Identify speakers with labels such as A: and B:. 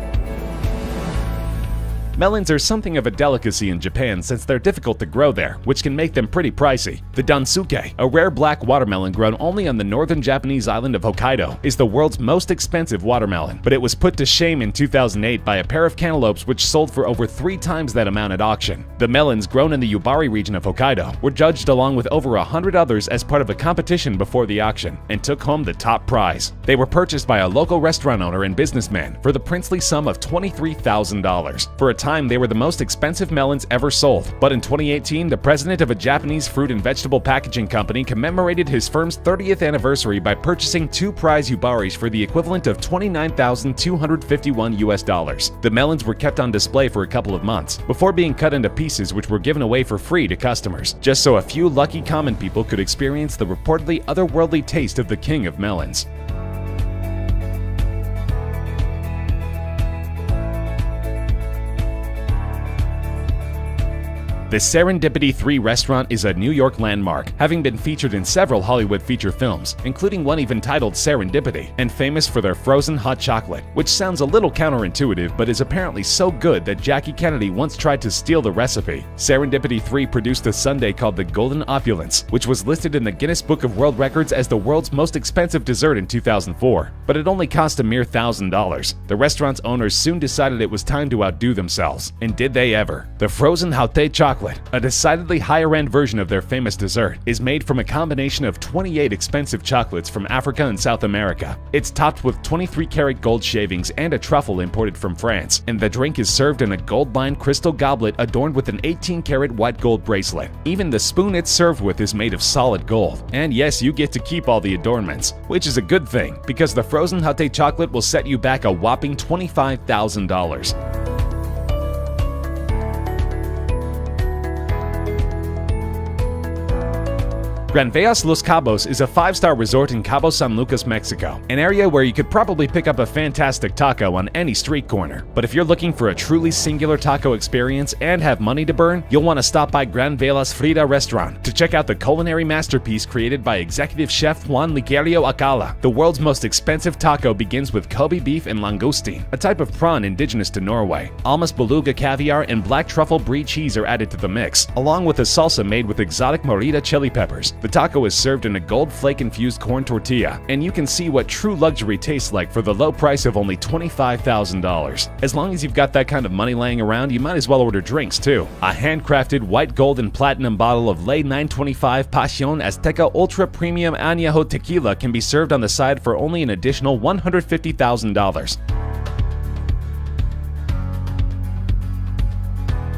A: Melons are something of a delicacy in Japan since they're difficult to grow there, which can make them pretty pricey. The Dansuke, a rare black watermelon grown only on the northern Japanese island of Hokkaido, is the world's most expensive watermelon, but it was put to shame in 2008 by a pair of cantaloupes which sold for over three times that amount at auction. The melons grown in the Yubari region of Hokkaido were judged along with over a hundred others as part of a competition before the auction and took home the top prize. They were purchased by a local restaurant owner and businessman for the princely sum of $23,000. For a time, they were the most expensive melons ever sold, but in 2018, the president of a Japanese fruit and vegetable packaging company commemorated his firm's 30th anniversary by purchasing two prize Yubaris for the equivalent of 29,251 US dollars. The melons were kept on display for a couple of months, before being cut into pieces which were given away for free to customers, just so a few lucky common people could experience the reportedly otherworldly taste of the king of melons. The Serendipity 3 restaurant is a New York landmark, having been featured in several Hollywood feature films, including one even titled Serendipity, and famous for their frozen hot chocolate, which sounds a little counterintuitive but is apparently so good that Jackie Kennedy once tried to steal the recipe. Serendipity 3 produced a sundae called the Golden Opulence, which was listed in the Guinness Book of World Records as the world's most expensive dessert in 2004, but it only cost a mere $1,000. The restaurant's owners soon decided it was time to outdo themselves, and did they ever. The frozen Haute chocolate, a decidedly higher-end version of their famous dessert, is made from a combination of 28 expensive chocolates from Africa and South America. It's topped with 23-karat gold shavings and a truffle imported from France, and the drink is served in a gold-lined crystal goblet adorned with an 18-karat white gold bracelet. Even the spoon it's served with is made of solid gold. And yes, you get to keep all the adornments, which is a good thing, because the frozen Haute chocolate will set you back a whopping $25,000. Grand Velas Los Cabos is a five-star resort in Cabo San Lucas, Mexico, an area where you could probably pick up a fantastic taco on any street corner. But if you're looking for a truly singular taco experience and have money to burn, you'll want to stop by Gran Velas Frida restaurant to check out the culinary masterpiece created by executive chef Juan Licerio Alcala. The world's most expensive taco begins with Kobe beef and langoustine, a type of prawn indigenous to Norway. Almas beluga caviar and black truffle brie cheese are added to the mix, along with a salsa made with exotic morita chili peppers. The taco is served in a gold flake infused corn tortilla, and you can see what true luxury tastes like for the low price of only $25,000. As long as you've got that kind of money laying around, you might as well order drinks too. A handcrafted white gold and platinum bottle of Ley 925 Pasión Azteca Ultra Premium Añejo Tequila can be served on the side for only an additional $150,000.